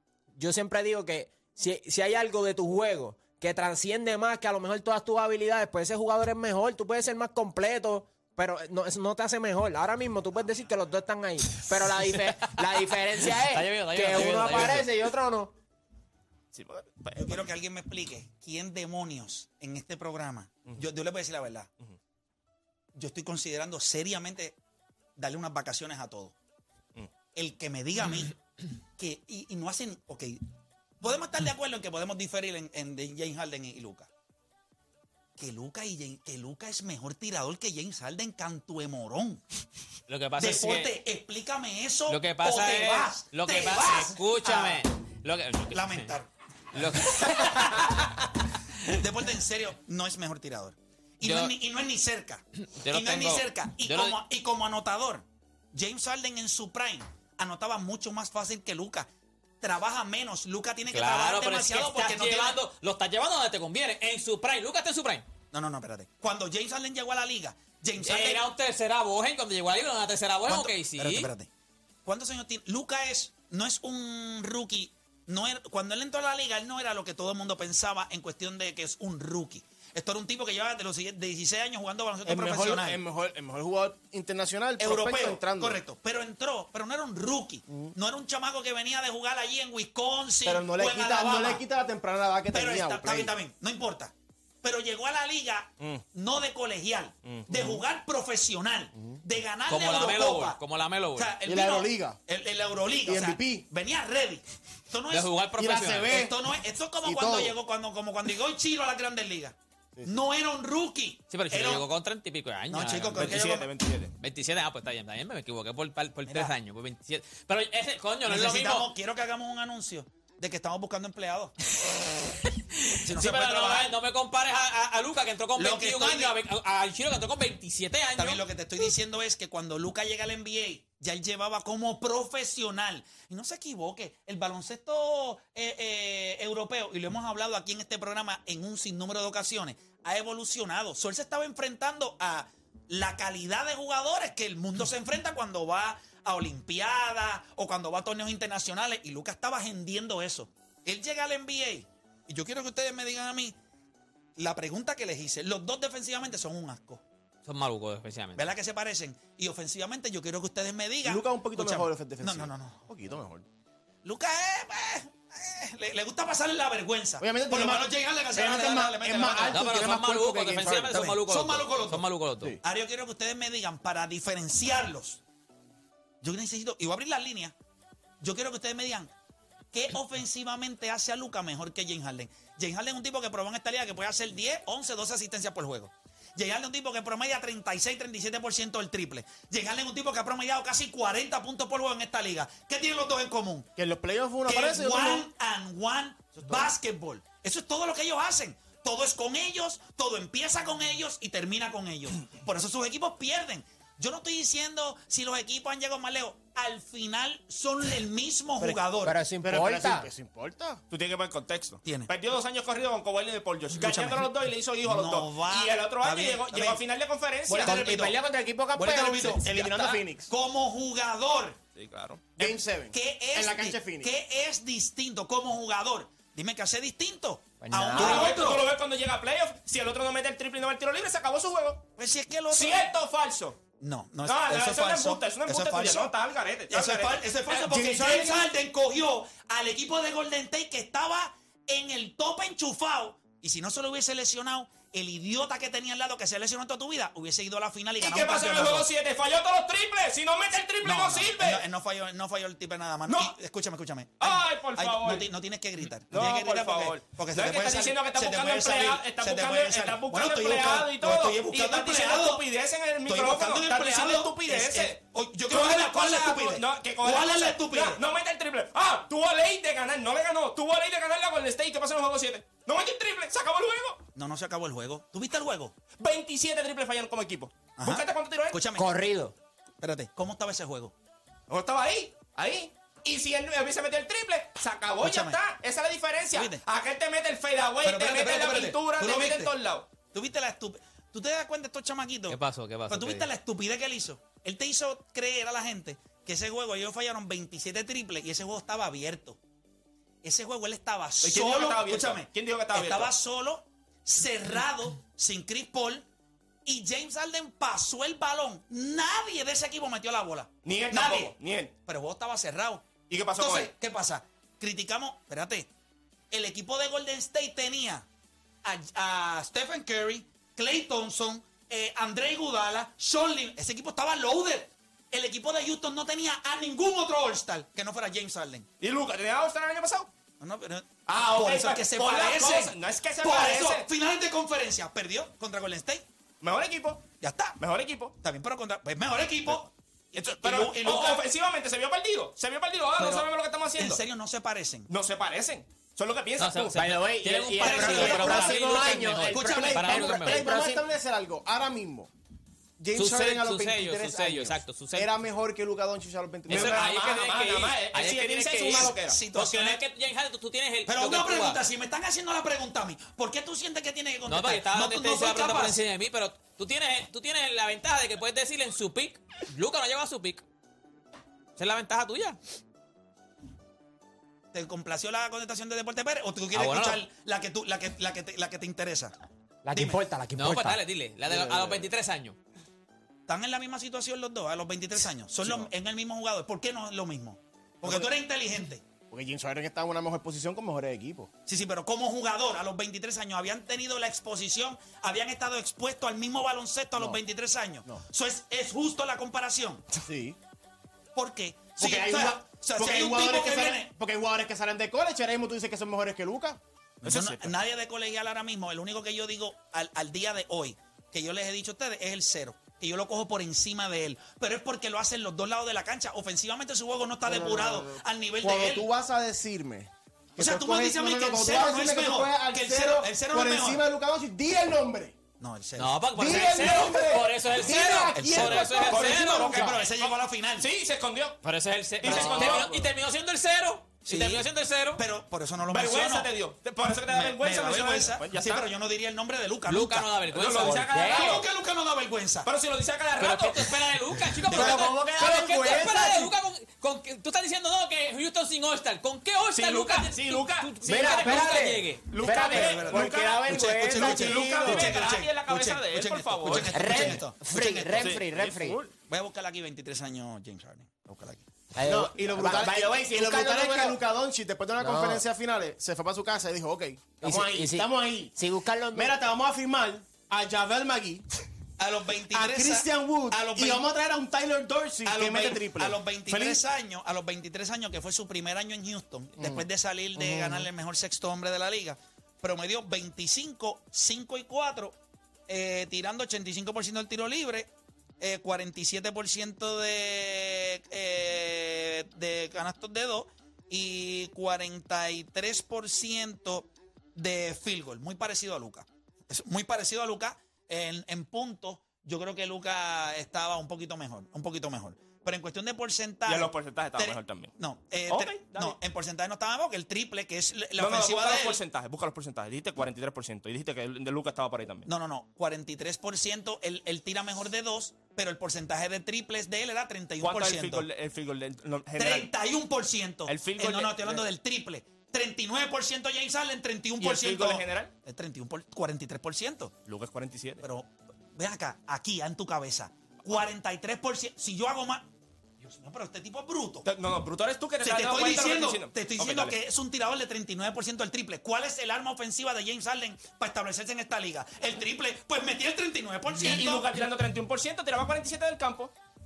yo siempre digo que si, si hay algo de tu juego que transciende más que a lo mejor todas tus habilidades, pues ese jugador es mejor, tú puedes ser más completo, pero no, eso no te hace mejor. Ahora mismo tú puedes decir que los dos están ahí, pero la, dife- la diferencia es Está lloviendo, está que lloviendo, uno está lloviendo. aparece y otro no. Sí, pues, pues, Yo quiero que alguien me explique quién demonios en este programa. yo, yo les voy a decir la verdad. Yo estoy considerando seriamente darle unas vacaciones a todos. Mm. El que me diga a mí que. Y, y no hacen. Ok. Podemos estar de acuerdo en que podemos diferir en, en de James Harden y Luca. Que Luca, y James- que Luca es mejor tirador que James Harden, cantuemorón. Lo que pasa es que Deporte, explícame eso. Lo que o pasa te es. vas, lo que te pasa. vas escúchame. a Lo que, lo que- Lamentar. lo que- Deporte en serio no es mejor tirador. Y, Yo- no, es ni, y no es ni cerca. Y lo no es ni tengo- cerca. Y yo lo- como, y como anotador, James Harden en su prime anotaba mucho más fácil que Luca. Trabaja menos. Luca tiene que claro, trabajar pero es que demasiado estás porque no tiene- llevando, lo estás llevando donde te conviene. En su prime. Lucas está en su prime. No, no, no, espérate. Cuando James Harden llegó a la liga, James Harden. Eh, Era un tercera voz. y Cuando llegó a la liga, era una tercera voz. ¿Cuánto- Ok, sí. Espérate, espérate. ¿Cuántos años tiene? Luca es, no es un rookie. No era- cuando él entró a la liga, él no era lo que todo el mundo pensaba en cuestión de que es un rookie. Esto era un tipo que lleva de los 16 años jugando baloncesto El mejor, profesional. el, mejor, el mejor jugador internacional prospecto europeo, entrando. correcto. Pero entró, pero no era un rookie. No era un chamaco que venía de jugar allí en Wisconsin. Mm. Pero no le, o en quita, no Alabama. le quita la temprana edad que Pero tenía. está, está Play. bien, está bien, no importa. Pero llegó a la liga Mm. no de colegial, de jugar profesional, de ganar Como la la Melo Ball, Eurocopa. como la Melo O Ball. sea, él Mm. Y la vino- Euroliga. El, el Euroliga. Y o sea, MVP. venía ready. Esto no De es jugar Y la profesional. CB. esto no es, esto es como Y cuando todo. llegó, cuando, como cuando llegó Chilo a las grandes ligas. No era un rookie. Sí, pero Chile Era un- llegó con 30 y pico de años. No, chico, con- 27, 27. 27, ah, pues está bien, está bien, me equivoqué por, par- por Mira. tres años, por 27. Pero ese, coño, no es lo Necesitamos- mismo. Quiero que hagamos un anuncio de que estamos buscando empleados. Si no Sí, se puede pero no, trabajar. no me compares a, a, a Luca que entró con Lo que 21 estoy años, a, Ve- a- a Chiro que entró con 27 años. También lo que te estoy diciendo es que cuando Luca llega al NBA, ya él llevaba como profesional. Y no se equivoque, el baloncesto eh, eh, europeo, y lo hemos hablado aquí en este programa en un sinnúmero de ocasiones, ha evolucionado. Sol se estaba enfrentando a la calidad de jugadores que el mundo se enfrenta cuando va a Olimpiadas o cuando va a torneos internacionales. Y Luca estaba agendiendo eso. Él llega al NBA. Y yo quiero que ustedes me digan a mí la pregunta que les hice. Los dos defensivamente son un asco. Son malucos, especialmente. ¿Verdad que se parecen? Y ofensivamente yo quiero que ustedes me digan. Luca es un poquito Escúchame. mejor defensivo. No, no, no, no. Un poquito mejor. Luca es, pues, eh, le, le gusta pasarle la vergüenza. Obviamente Por lo tiene menos más- llegan le obviamente es más- es más No, alto. pero Tiene son más cuerpo que malucos, James defensivamente Harden. son malucos. Son los dos. malucos los dos. Son malucos los dos. Sí. Ahora yo quiero que ustedes me digan para diferenciarlos. Yo necesito, y voy a abrir las líneas. Yo quiero que ustedes me digan qué ofensivamente hace a Luca mejor que James Harden. James Harden es un tipo que probó en esta liga que puede hacer 10, 11, 12 asistencias por juego. Llegarle a un tipo que promedia 36, 37% del triple. Llegarle a un tipo que ha promediado casi 40 puntos por juego en esta liga. ¿Qué tienen los dos en común? Que en los playoffs uno que aparece y otro one no. and one basketball. Eso es todo lo que ellos hacen. Todo es con ellos, todo empieza con ellos y termina con ellos. Por eso sus equipos pierden. Yo no estoy diciendo si los equipos han llegado más lejos. Al final son el mismo jugador. Pero eso Pero, pero importa. eso- eso importa. Tú tienes que ver el contexto. Tiene. Perdió dos años corridos con Kawhi Leonard y Paul George. Escúchame. Ganándole a los dos y le hizo hijo a los No dos. va. Y el otro Está año bien, llegó, está llegó a bien. final de conferencia. Vuelta al Te repito. Y pelea contra el equipo Vuelta al campeón. video. Eliminando Ya a está. Phoenix. Como jugador, Sí, claro. Game 7. ¿qué es, En la cancha de di- Phoenix. ¿qué es distinto como jugador? Dime que hace distinto. Pues a un Tú lo, nada. ves, otro. tú lo ves cuando llega a playoff. Si el otro no mete el triple y no mete el tiro libre, se acabó su juego. Pues si es que el otro. ¿Cierto o falso? No, no, No, eso, no, es eso no es falso. embuste, eso no es Eso embuste es falso. tuyo, no, está al garete, está Eso al es, fal- garete. eso es falso Eh, porque James James Harden- Harden cogió al equipo de Golden State que estaba en el tope enchufado y si no se lo hubiese lesionado, el idiota que tenía al lado que se lesionó toda tu vida hubiese ido a la final y, ¿Y ganado qué un pasó en el campeonato. juego 7? Falló todos los triples. Si no mete el triple, No, no, no, sirve. no, no falló, no falló el tipo nada más. No. Y- Escúchame, escúchame. Ay, por no favor. ti- No, tienes que gritar. No, tienes que por gritar porque- favor. Porque No, se es te que puede estás salir, diciendo que estás se te buscando puede salir, empleado, estás se te buscando- puede estás salir. buscando Bueno, estoy empleado y buscando- yo todo. Estoy Y buscando estás diciendo empleado. estupideces en el Estoy micrófono, buscando estás diciendo empleado. estupideces. Es- es- oye, Yo Este, Tú quiero ver haces cuál es la cosas- estupidez. no, que coge ¿Cuál la es la cosa- estupidez? No, no mete el triple. Ah, tuvo ley de ganar, no le ganó. Tuvo ley de ganar la Golden State. ¿Qué pasó en el juego 7? No mete el triple, se acabó el juego. No, no se acabó el juego. ¿Tuviste el juego? 27 triples fallaron como equipo. Ajá. Búscate cuánto tiró él. Escúchame. Corrido. Espérate, ¿cómo estaba ese juego? O estaba ahí, ahí. Y si él hubiese metido el triple, se acabó, Escúchame. ya está. Esa es la diferencia. ¿Viste? Aquel te mete el fadeaway, Pero te espérate, mete espérate, la espérate. pintura, ¿Tú te lo mete en viste? todos lados. ¿Tuviste la estupidez? ¿Tú te das cuenta de estos chamaquitos? ¿Qué pasó? ¿Qué pasó? Pero tú ¿Qué viste dijo? la estupidez que él hizo. Él te hizo creer a la gente que ese juego ellos fallaron 27 triples y ese juego estaba abierto. Ese juego él estaba ¿Y solo. quién dijo que estaba abierto? escúchame. ¿Quién dijo que estaba abierto? Estaba solo, cerrado, sin Chris Paul. Y James Harden pasó el balón. Nadie de ese equipo metió la bola. Ni él Nadie. tampoco, ni él. Pero el juego estaba cerrado. ¿Y qué pasó con Entonces, él? ¿qué pasa? Criticamos, espérate, el equipo de Golden State tenía a, a Stephen Curry, Clay Thompson, eh, André Gudala, Sean Lin. Ese equipo estaba loaded. El equipo de Houston no tenía a ningún otro All-Star que no fuera James Harden. ¿Y Luca tenía All-Star el año pasado? No, no, pero- Ah, por ok, eso es pero que se por la cosa- parecen. no es que se por parecen. eso, finales de conferencia, perdió contra Golden State. Mejor equipo, Ya está. mejor equipo. Está bien, pero contra pues mejor equipo. Y- Entonces, y- pero y Luka- o- ofensivamente se vio perdido. Se vio perdido. Ah, pero no sabemos lo que estamos haciendo. En serio, no se parecen. No se parecen. Son lo que No, piensas se- tú. se- tienen y- un parecido, y el próximo- pero el para mí próximo Luka es año, mejor. el Escúchame, eh, para mí Luka es el- mejor. el- Vamos a próximo- establecer algo. Ahora mismo. James Su Harden sello, a los su sello, 23 su sello, años exacto, su sello. Era mejor que Luka Doncic a los 23 Eso- Nada ahí es más, que nada tienes más, que nada ir. más. Ahí es Si que él tienes dice que es una ir. Porque loquera. no situaciones es que James Harden, tú- tú tienes el. Pero lo que una tú pregunta, haces. si me están haciendo la pregunta a mí, ¿por qué tú sientes que tienes que No, contestar? porque estaba no, no soy la pregunta por capaz. encima de mí, pero tú tienes, tú tienes la ventaja de que puedes decirle en su pick. Luca no lleva a su pick. Esa es la ventaja tuya. ¿Te complació la contestación de Deporte Pérez o tú quieres Ah, bueno, escuchar la que tú la que la que te, la que te interesa? La que Dime. importa, la que No, importa. pues dale, dile. La de lo- a los 23 años. Están en la misma situación los dos, a los 23 años. Son los- en el mismo jugador. ¿Por qué no es lo mismo? Porque tú eres inteligente. Porque James Harden estaba en una mejor posición con mejores equipos. Sí, sí, pero como jugador, a los 23 años habían tenido la exposición, habían estado expuestos al mismo baloncesto a los No. 23 años. No. Eso es, es justo la comparación. Sí. ¿Por qué? Sí, Porque hay o sea, jugua- o sea, si porque hay hay un jugadores tipo que que salen- viene- porque hay jugadores que salen de college. Ahora mismo tú dices que son mejores que Luca. Yo no- nadie de colegial ahora mismo, el único que yo digo al, al día de hoy, que yo les he dicho a ustedes, es el cero. Que yo lo cojo por encima de él. Pero es porque lo hacen los dos lados de la cancha. Ofensivamente su juego no está depurado al nivel Cuando de él. tú vas a decirme. que O sea, tú me escoges- dices a mí que el cuando tú cero vas a no es decirme que tú mejor, escoges al que el cero- el cero no por es mejor. encima de Luca Doncic, di el nombre. No, el cero. No, porque por Dile eso es el el cero. nombre. Por eso es el Dile cero. a Por eso quién es el está Por encima, cero. porque, pero ese llegó a la final. Sí, se escondió. Por eso es el cero. Y se Pero- escondió. terminó- Y terminó siendo el cero. Sí. Y terminó siendo el cero. Pero por eso no lo Vergüenza menciono. te dio. Te- Por eso que te da Me- me vergüenza. da mencionar- vergüenza. Pues ya sí, está. pero yo no diría el nombre de Luca. Luca nunca. no da vergüenza. Lo dice a cada ¿Por qué? rato. ¿Cómo que Luca no da vergüenza? Pero si lo dice a cada Pero rato. ¿qué tú esperas de Luca, chicos? Pero ¿cómo que da pero ¿qué tú vergüenza, esperas de chico? Luca? Con, con que- tú estás diciendo, no, que Houston sin All-Star. ¿Con qué Si All-Star, Luca, Luca? si tú- Luca, tú- tú si Luca, quieres que Luca espérate. llegue. Luca Espérate, ve, espérate, Luca porque da ve- vergüenza, escuchen, Luca vive gratis en la cabeza de él, por favor. Ren- free, Free, Renfrey, Renfrey. Voy a buscar aquí 23 años James Harden. Voy a buscar aquí. Ahí No, va. y lo brutal, By the way, si y lo Luka no brutal es que número- Luka Doncic, después de una No. conferencia de finales, se fue para su casa y dijo, ok, y estamos si- ahí, y si- estamos ahí. Si buscan los Mira, te vamos a firmar a Javel McGee, A los 23 a Christian Wood, a los y 20 vamos a traer a un Tyler Dorsey a que los, mete vein- triple. a los 23 Feliz. años, a los 23 años que fue su primer año en Houston, después de salir de ganar el mejor sexto hombre de la liga, promedió 25, 5 y 4 eh, tirando 85% del tiro libre, eh, 47% de, eh, de canastos de dos y 43% de field goal. Muy parecido a Luca. Es muy parecido a Luca en, en puntos. Yo creo que Luca estaba un poquito mejor, un poquito mejor. Pero en cuestión de porcentaje. Y en los porcentajes estaba tre- mejor también. No, eh, Ok, tre- dale. no, en porcentaje no estaba mejor que el triple, que es la- la No, no, no, ofensiva busca los de él. porcentajes, busca los porcentajes. Dijiste 43% y dijiste que el de Lucas estaba por ahí también. No, no, no. 43%, él, él tira mejor de dos, pero el porcentaje de triples de él era ¿Cuánto es el field 31%. goal, el field goal del- no, general? 31%. El field Eh, goal no, no, de- estoy hablando de- del triple. 39% James Allen, 31%. ¿Y el field goal en general? Eh, 31 por- 43%. Lucas 47. Pero ve acá, aquí, en tu cabeza. 43%. Si yo hago más... Dios mío, pero este tipo es bruto. Te- No, no, Brutal es tú que O te sea, has te, dado estoy cuenta de lo diciendo, que te estoy Ok, diciendo dale. que es un tirador de 39% del triple. ¿Cuál es el arma ofensiva de James Allen para establecerse en esta liga? El triple, pues metí el 39%. Y, y Lucas tirando 31%, tiraba 47 del campo.